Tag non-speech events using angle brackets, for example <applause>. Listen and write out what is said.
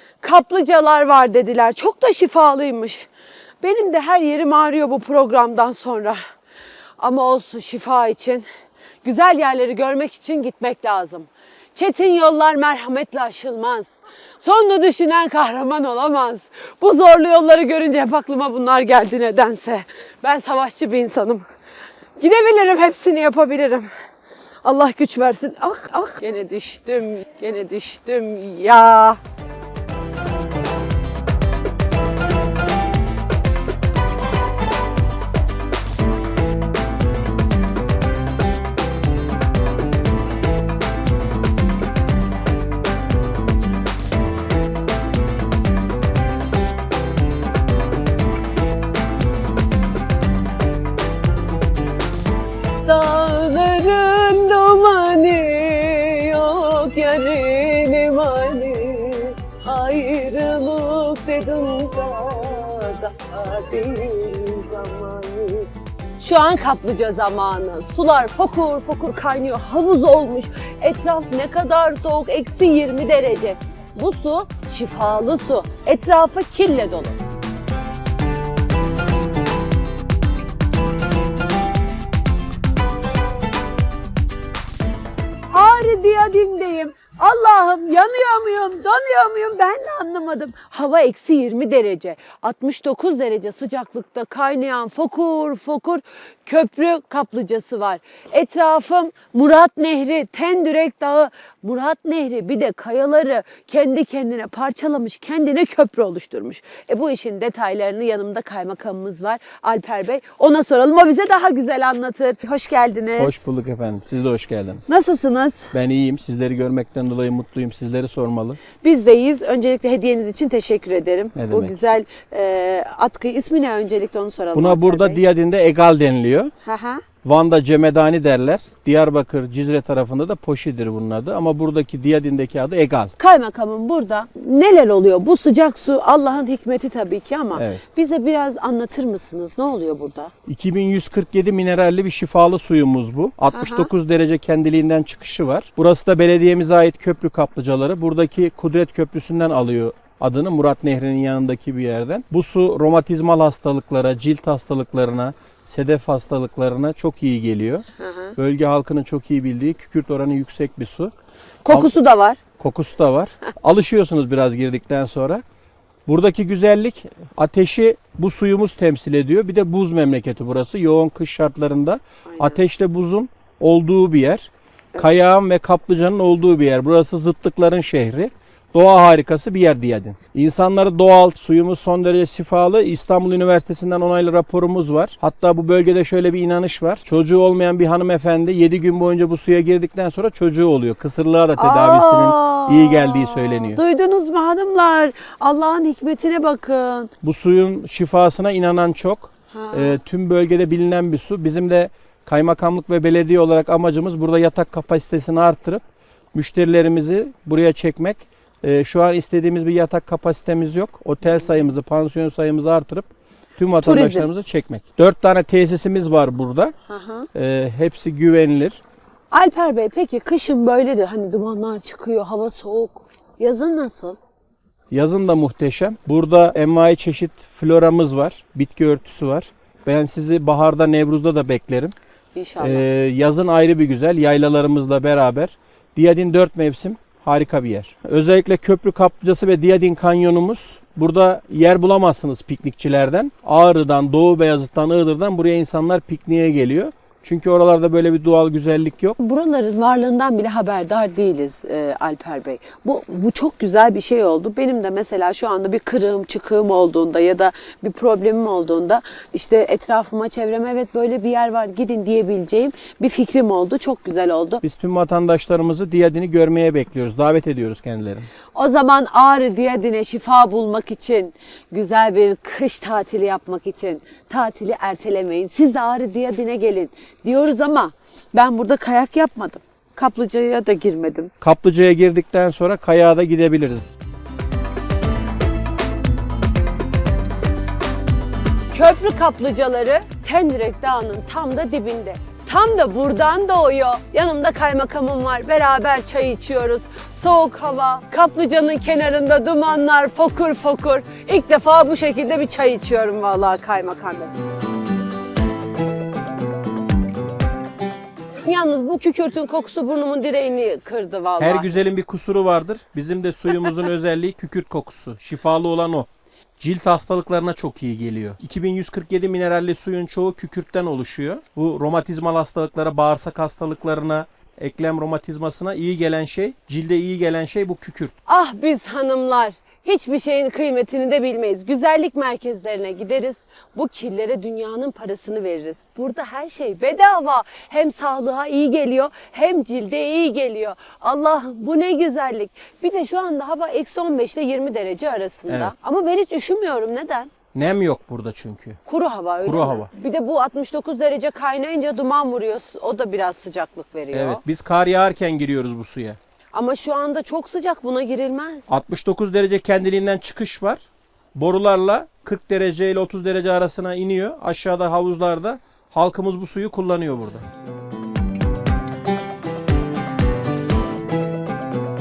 kaplıcalar var dediler. Çok da şifalıymış. Benim de her yerim ağrıyor bu programdan sonra. Ama olsun şifa için, güzel yerleri görmek için gitmek lazım. Çetin yollar merhametle aşılmaz. Sonunu düşünen kahraman olamaz. Bu zorlu yolları görünce hep aklıma bunlar geldi nedense. Ben savaşçı bir insanım. Gidebilirim, hepsini yapabilirim. Allah güç versin. Ah ah. Gene düştüm, gene düştüm ya. Yarın mani Ayrılık dedim da daha değil zamanı şu an kaplıca zamanı. Sular fokur fokur kaynıyor. Havuz olmuş. Etraf ne kadar soğuk. Eksi 20 derece. Bu su şifalı su. Etrafı kille dolu. Allah'ım yanıyor muyum, donuyor muyum ben de anlamadım. Hava eksi 20 derece, 69 derece sıcaklıkta kaynayan fokur fokur köprü kaplıcası var. Etrafım Murat Nehri, Tendürek Dağı, Murat Nehri bir de kayaları kendi kendine parçalamış, kendine köprü oluşturmuş. E bu işin detaylarını yanımda kaymakamımız var Alper Bey. Ona soralım o bize daha güzel anlatır. Hoş geldiniz. Hoş bulduk efendim. Siz de hoş geldiniz. Nasılsınız? Ben iyiyim. Sizleri görmekten dolayı mutluyum. Sizleri sormalı. Bizdeyiz. Öncelikle hediyeniz için teşekkür ederim. Ne Bu demek. güzel e, atkı ismi ne öncelikle onu soralım. Buna Alper burada Bey. Diyadin'de egal deniliyor. Hı hı. Van'da cemedani derler. Diyarbakır, Cizre tarafında da poşidir bunun adı. Ama buradaki Diyadin'deki adı egal. Kaymakamım burada neler oluyor? Bu sıcak su Allah'ın hikmeti tabii ki ama Evet. bize biraz anlatır mısınız? Ne oluyor burada? 2147 mineralli bir şifalı suyumuz bu. 69 derece kendiliğinden çıkışı var. Burası da belediyemize ait köprü kaplıcaları. Buradaki Kudret Köprüsü'nden alıyor adını Murat Nehri'nin yanındaki bir yerden. Bu su romatizmal hastalıklara, cilt hastalıklarına, sedef hastalıklarına çok iyi geliyor. Bölge halkının çok iyi bildiği kükürt oranı yüksek bir su. Kokusu da var. Kokusu da var. <laughs> Alışıyorsunuz biraz girdikten sonra. Buradaki güzellik ateşi bu suyumuz temsil ediyor. Bir de buz memleketi burası. Yoğun kış şartlarında ateşle buzun olduğu bir yer. Kayağın ve kaplıcanın olduğu bir yer. Burası zıtlıkların şehri. Doğa harikası bir yer Diyadin. İnsanları doğal, suyumuz son derece şifalı. İstanbul Üniversitesi'nden onaylı raporumuz var. Hatta bu bölgede şöyle bir inanış var. Çocuğu olmayan bir hanımefendi 7 gün boyunca bu suya girdikten sonra çocuğu oluyor. Kısırlığa da tedavisinin Aa, iyi geldiği söyleniyor. Duydunuz mu hanımlar? Allah'ın hikmetine bakın. Bu suyun şifasına inanan çok. Ee, tüm bölgede bilinen bir su. Bizim de kaymakamlık ve belediye olarak amacımız burada yatak kapasitesini arttırıp müşterilerimizi buraya çekmek. Ee, şu an istediğimiz bir yatak kapasitemiz yok. Otel sayımızı, pansiyon sayımızı artırıp tüm vatandaşlarımızı çekmek. Dört tane tesisimiz var burada. Hı hı. Ee, hepsi güvenilir. Alper Bey peki kışın böyledir. Hani dumanlar çıkıyor, hava soğuk. Yazın nasıl? Yazın da muhteşem. Burada envai çeşit floramız var. Bitki örtüsü var. Ben sizi baharda, Nevruz'da da beklerim. İnşallah. Ee, yazın ayrı bir güzel yaylalarımızla beraber. Diyadin 4 mevsim harika bir yer. Özellikle Köprü Kaplıcası ve Diyadin Kanyonumuz. Burada yer bulamazsınız piknikçilerden. Ağrı'dan, Doğu Beyazıt'tan, Iğdır'dan buraya insanlar pikniğe geliyor. Çünkü oralarda böyle bir doğal güzellik yok. Buraların varlığından bile haberdar değiliz e, Alper Bey. Bu, bu çok güzel bir şey oldu. Benim de mesela şu anda bir kırığım, çıkığım olduğunda ya da bir problemim olduğunda işte etrafıma, çevreme evet böyle bir yer var gidin diyebileceğim bir fikrim oldu. Çok güzel oldu. Biz tüm vatandaşlarımızı Diyadin'i görmeye bekliyoruz. Davet ediyoruz kendilerini. O zaman Ağrı Diyadin'e şifa bulmak için, güzel bir kış tatili yapmak için tatili ertelemeyin. Siz de Ağrı Diyadin'e gelin diyoruz ama ben burada kayak yapmadım. Kaplıcaya da girmedim. Kaplıca'ya girdikten sonra kayağa da gidebiliriz. Köprü kaplıcaları Tendürek Dağı'nın tam da dibinde. Tam da buradan doğuyor. Yanımda kaymakamım var. Beraber çay içiyoruz. soğuk hava, kaplıcanın kenarında dumanlar fokur fokur. İlk defa bu şekilde bir çay içiyorum vallahi kaymakam Yalnız bu kükürtün kokusu burnumun direğini kırdı vallahi. Her güzelin bir kusuru vardır. Bizim de suyumuzun <laughs> özelliği kükürt kokusu. Şifalı olan o. Cilt hastalıklarına çok iyi geliyor. 2147 mineralli suyun çoğu kükürtten oluşuyor. Bu romatizmal hastalıklara, bağırsak hastalıklarına, eklem romatizmasına iyi gelen şey, cilde iyi gelen şey bu kükürt. Ah biz hanımlar hiçbir şeyin kıymetini de bilmeyiz. Güzellik merkezlerine gideriz. Bu kirlere dünyanın parasını veririz. Burada her şey bedava. Hem sağlığa iyi geliyor hem cilde iyi geliyor. Allah bu ne güzellik. Bir de şu anda hava eksi 15 ile 20 derece arasında. Evet. Ama ben hiç üşümüyorum. Neden? Nem yok burada çünkü. Kuru hava öyle Kuru mi? hava. Bir de bu 69 derece kaynayınca duman vuruyor. O da biraz sıcaklık veriyor. Evet, biz kar yağarken giriyoruz bu suya. Ama şu anda çok sıcak buna girilmez. 69 derece kendiliğinden çıkış var. Borularla 40 derece ile 30 derece arasına iniyor. Aşağıda havuzlarda halkımız bu suyu kullanıyor burada.